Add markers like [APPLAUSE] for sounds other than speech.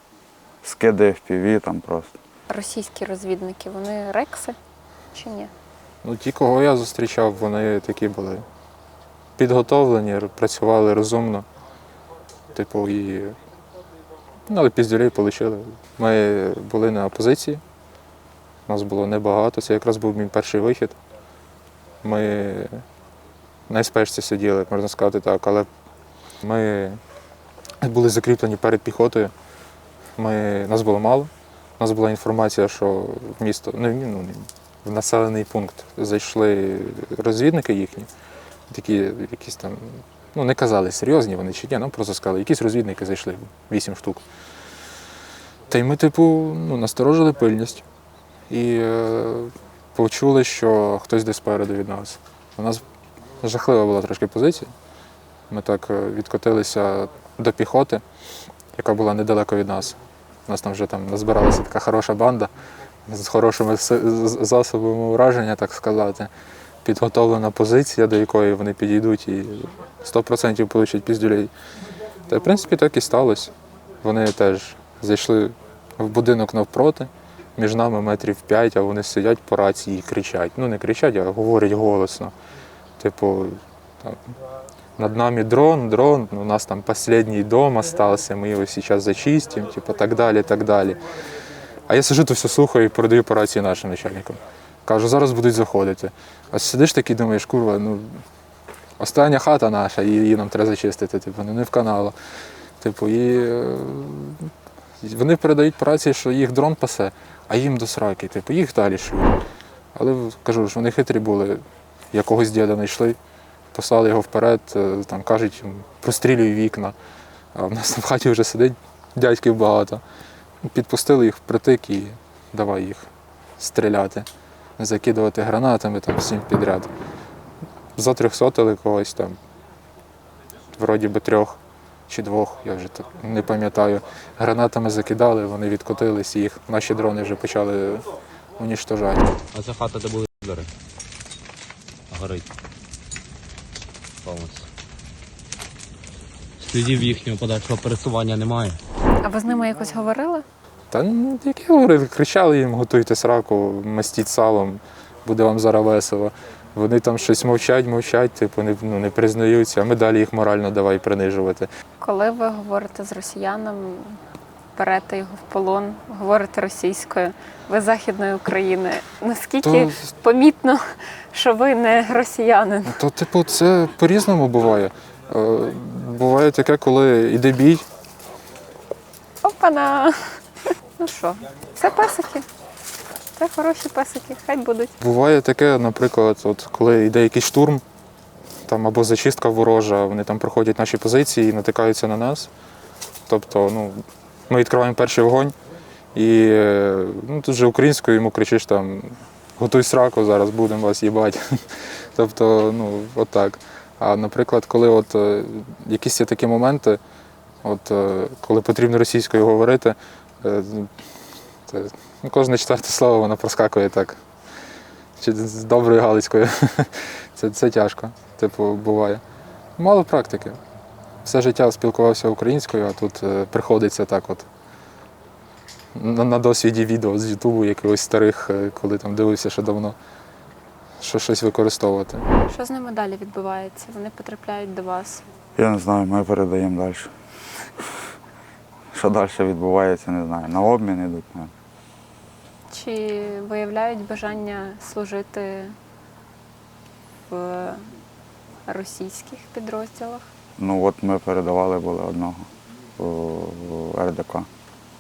Скиди FPV там просто. Російські розвідники, вони рекси чи ні? Ну, ті, кого я зустрічав, вони такі були підготовлені, працювали розумно. Типу, і. Ну, але піздюлей отримали. Ми були на опозиції. Нас було небагато. Це якраз був мій перший вихід. Ми на спешці сиділи, можна сказати так, але ми були закріплені перед піхотою. Ми, нас було мало. У нас була інформація, що в місто, ну, ну, в населений пункт зайшли розвідники їхні, такі якісь там, ну не казали серйозні вони чи ні, ну просто сказали, якісь розвідники зайшли, вісім штук. Та й ми, типу, ну, насторожили пильність і е, почули, що хтось десь спереду від нас. У нас жахлива була трошки позиція. Ми так е, відкотилися до піхоти, яка була недалеко від нас. У нас там вже там назбиралася така хороша банда з хорошими засобами ураження, так сказати. Підготовлена позиція, до якої вони підійдуть і 100% получать піздюлей. Та в принципі так і сталося. Вони теж зайшли в будинок навпроти, між нами метрів 5, а вони сидять по рації і кричать. Ну не кричать, а говорять голосно. Типу, там, над нами дрон, дрон, у нас там последний дом остался, мы его сейчас зачистим, типа так далі, так далі. А я сижу, то все слухаю і передаю по рації нашим начальникам. Кажу, зараз будуть заходити. А сидиш такий, думаєш, курва, ну остання хата наша, її нам треба зачистити, типу, ну не в каналу. Типу, і е, вони передають по рації, що їх дрон пасе, а їм до сраки, типу, їх далі шують. Але кажу ж, вони хитрі були, якогось діда знайшли, послали його вперед, е, там кажуть, прострілюй вікна. А в нас там [LAUGHS] в хаті вже сидить дядьків багато. Підпустили їх впритик і давай їх стріляти, закидувати гранатами там всім підряд. Затрьохсотили когось там, вроді би трьох чи двох, я вже так не пам'ятаю. Гранатами закидали, вони відкотились, і їх наші дрони вже почали уніштожати. А це хата, де були дори. Горить. Повністю. Слідів їхнього подальшого пересування немає. А ви з ними якось говорили? Та ну, як я говорив, кричали їм, готуйте сраку, мастіть салом, буде вам зараз весело. Вони там щось мовчать, мовчать, типу, не, ну, не признаються, а ми далі їх морально давай принижувати. Коли ви говорите з росіяном, берете його в полон, говорите російською, ви Західної України. Наскільки То- помітно, що ви не росіянин? То, типу, це по-різному буває. Е, буває таке, коли йде бій, Опана! Ну що, це песики. Це хороші песики, хай будуть. Буває таке, наприклад, от коли йде якийсь штурм, там або зачистка ворожа, вони там проходять наші позиції і натикаються на нас. Тобто, ну, ми відкриваємо перший вогонь, і е, ну, тут же українською йому кричиш там готуй сраку, зараз будемо вас їбати. [LAUGHS] тобто, ну, от так. А наприклад, коли от, е, якісь є такі моменти, от, е, коли потрібно російською говорити, це, ну, кожне четверте слово воно проскакує так. Чи з доброю галицькою. [LAUGHS] Це, це тяжко, типу, буває. Мало практики. Все життя спілкувався українською, а тут е, приходиться так от. На, на досвіді відео з Ютубу якихось старих, е, коли там дивився ще давно, що щось використовувати. Що з ними далі відбувається? Вони потрапляють до вас. Я не знаю, ми передаємо далі. Що далі відбувається, не знаю. На обмін йдуть. ну. Чи виявляють бажання служити в російських підрозділах? Ну от ми передавали були одного в, РДК.